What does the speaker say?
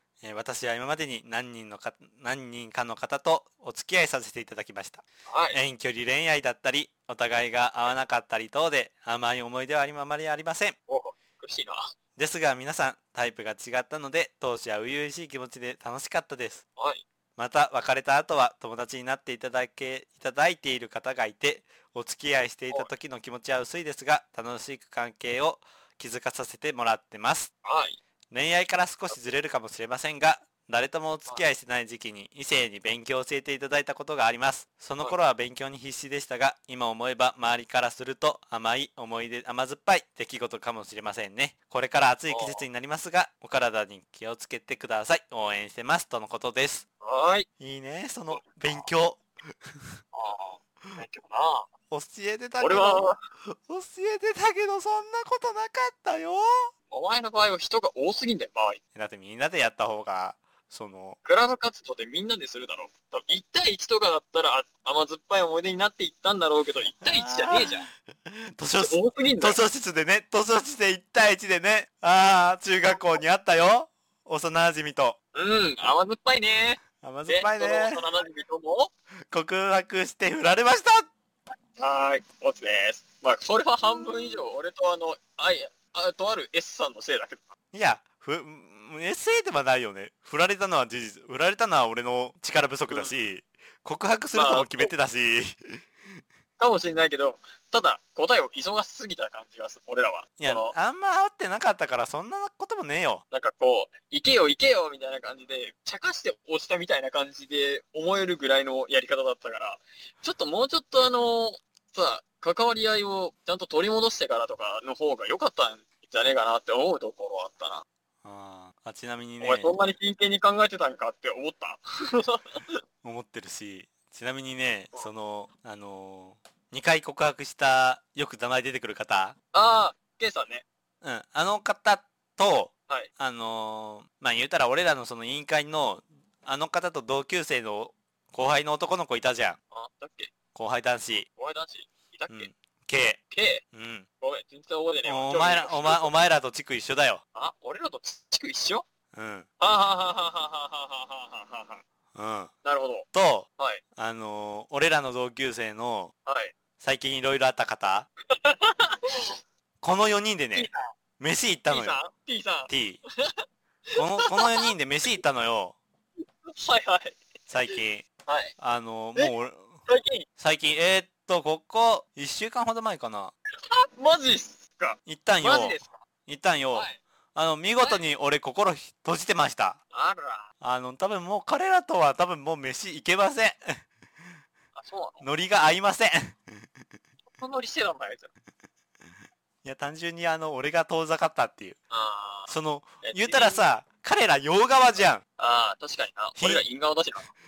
えー私は今までに何人のか何人かの方とお付き合いさせていただきました。はい。遠距離恋愛だったり、お互いが合わなかったり等で甘い思い出はありあまりありません。お苦しいな。ですが皆さん、タイプが違ったので、当時は初々しい気持ちで楽しかったです。はい。また別れた後は友達になっていただけいただいている方がいてお付き合いしていた時の気持ちは薄いですが楽しく関係を築かさせてもらってますはい。恋愛から少しずれるかもしれませんが誰ともお付き合いしてない時期に異性に勉強を教えていただいたことがありますその頃は勉強に必死でしたが今思えば周りからすると甘い思い出甘酸っぱい出来事かもしれませんねこれから暑い季節になりますがお体に気をつけてください応援してますとのことですはい。いいね、その勉強。ああ。勉強な。教えてたけど、俺は、教えてたけど、そんなことなかったよ。お前の場合は人が多すぎんだよ、場合。だってみんなでやった方が、その、クラブ活動でみんなでするだろ。多分1対1とかだったらあ甘酸っぱい思い出になっていったんだろうけど、1対1じゃねえじゃん。図書室、多すぎんだ図よ。書室でね、図書室で1対1でね、あー、中学校にあったよ。幼馴染と。うん、甘酸っぱいね。甘酸っで、ぱいねそ。の幼馴染とも、告白して振られましたはーい、おつです。まあ、それは半分以上、俺とあの、あい、あとある S さんのせいだけど。いや、ふ、エッセイではないよね。振られたのは事実。振られたのは俺の力不足だし、告白するとも決めてたし。かもしれないけど、ただ、答えを忙しすぎた感じがする、俺らは。いやその、あんま会ってなかったから、そんなこともねえよ。なんかこう、行けよ行けよみたいな感じで、茶化して押したみたいな感じで思えるぐらいのやり方だったから、ちょっともうちょっとあの、さ、関わり合いをちゃんと取り戻してからとかの方が良かったんじゃねえかなって思うところあったな。あーあちなみにねお前そんなに真剣に考えてたんかって思った。思ってるしちなみにねそのあのー、2回告白したよく名前出てくる方、ああ、ケイさんね。うん、あの方と、はいあのーまあ言うたら俺らのその委員会のあの方と同級生の後輩の男の子いたじゃんあ、だっけ後輩男子、お前男子いたっうけ、ん、K、ケうん、イごめん、全然覚えてねえわお前らお前お前らと地区一緒だよ、あ、俺らと地区一緒うんあはははははははははは。うん、なるほど。とはい。あのー俺らの同級生のはい。最近いろいろあった方この4人で T ね飯行ったの T よさん ?T さん T このこの4人で飯行ったのよはいはい。最近はい。あのえもう俺最近、最近えー、っとここ1週間ほど前かなマジっすか行ったんよマジですか行ったんよ、はい。あの見事に俺心閉じてましたあら。あの多分もう彼らとは多分もう飯行けませんあ、そうなのノリが合いませんそのリセランないじゃん。いや単純にあの俺が遠ざかったっていうあーそのえ言うたら。さ彼ら洋側じゃんあー、確かにな。ひ俺ら因果を出してな。